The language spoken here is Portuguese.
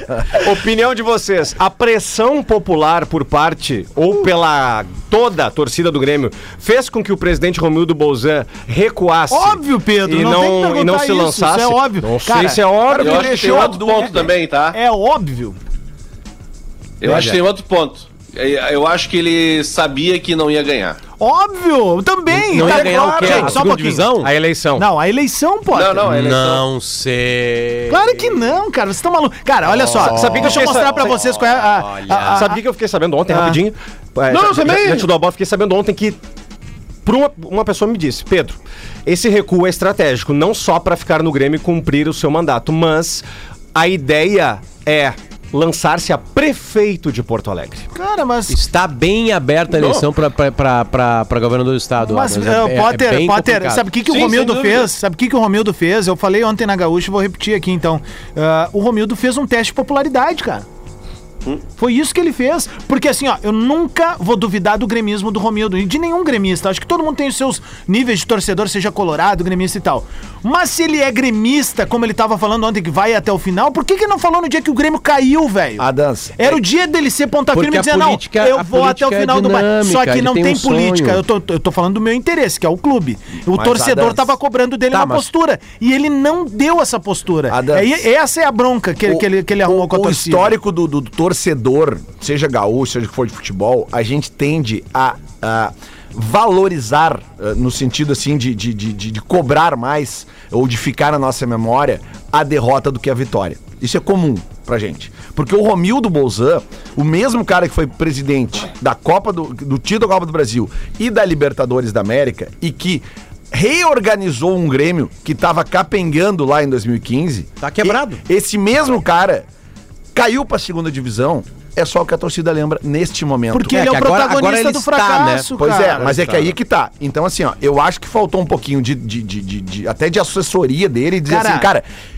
Opinião de vocês, a pressão popular por parte ou pela toda a torcida do Grêmio fez com que o presidente Romildo Bolzan recuasse. Óbvio, Pedro, e não não, tem que perguntar e não se isso, lançasse. isso é óbvio. Não sei Cara, se é óbvio. Eu acho que tem outro ponto também, tá? É óbvio. Eu acho que tem outro ponto. Eu- Eu acho que ele sabia que não ia ganhar. Óbvio, também. Não ia tá ganhar claro. o quê? Gente, A só um segunda pouquinho. divisão? A eleição. Não, a eleição, pô. não, a eleição. Não sei. Claro que não, cara. Vocês estão malucos. Cara, olha só. Sabia que eu deixa eu fiquei mostrar sa- pra sa- vocês qual é a. a- a- Ah, Sabe o que eu fiquei sabendo ontem, Ah. rapidinho? É, Não, já- eu também. já- Já te dou a bola, fiquei sabendo ontem que. Pra uma, uma pessoa me disse, Pedro, esse recuo é estratégico, não só para ficar no Grêmio e cumprir o seu mandato, mas a ideia é lançar-se a prefeito de Porto Alegre. Cara, mas. Está bem aberta a eleição pra- pra- pra pra- pra governador do estado. Mas, Adams. ah, É- é- é Potter, bem Potter, complicado. sabe o que, que o Sim, Romildo sem dúvida. fez? Sabe o que, que o Romildo fez? Eu falei ontem na Gaúcha, vou repetir aqui então. Ah, o Romildo fez um teste de popularidade, cara. Hum? Foi isso que ele fez. Porque assim, ó, eu nunca vou duvidar do gremismo do Romildo e de nenhum gremista. Acho que todo mundo tem os seus níveis de torcedor, seja colorado, gremista e tal. Mas se ele é gremista, como ele tava falando ontem, que vai até o final, por que, que não falou no dia que o Grêmio caiu, velho? A dança. Era o dia dele ser ponta É Porque firme e a dizer, política- não, eu a vou até o política é final do bairro. Só dinâmica, que ele não tem, tem um política. sonho. Eu tô, eu tô falando do meu interesse, que é o clube. O Mas, torcedor Adams, tava cobrando dele tá, uma mas- postura. E ele não deu essa postura. Adams, É, e essa é a bronca que, ele- O- que ele, que ele arrumou o, com a o torcida. histórico do, do torcedor, seja gaúcho, seja que for de futebol, a gente tende a, a valorizar, eh, no sentido assim de, de, de, de- de cobrar mais, ou de ficar na nossa memória, a derrota do que a vitória. Isso é comum pra gente. Porque o Romildo Bolzan, o mesmo cara que foi presidente da Copa do, do título da Copa do Brasil e da Libertadores da América, e que reorganizou um Grêmio que tava capengando lá em 2015. Tá quebrado. E- esse mesmo cara caiu pra segunda divisão. É só o que a torcida lembra neste momento. Porque É ele é o que agora- protagonista agora ele do está, né? fracasso, Pois cara. é, mas é que aí que tá. Então, assim, ó, eu acho que faltou um pouquinho de, de, de, de- de- até de assessoria dele e dizer Cara. assim, cara.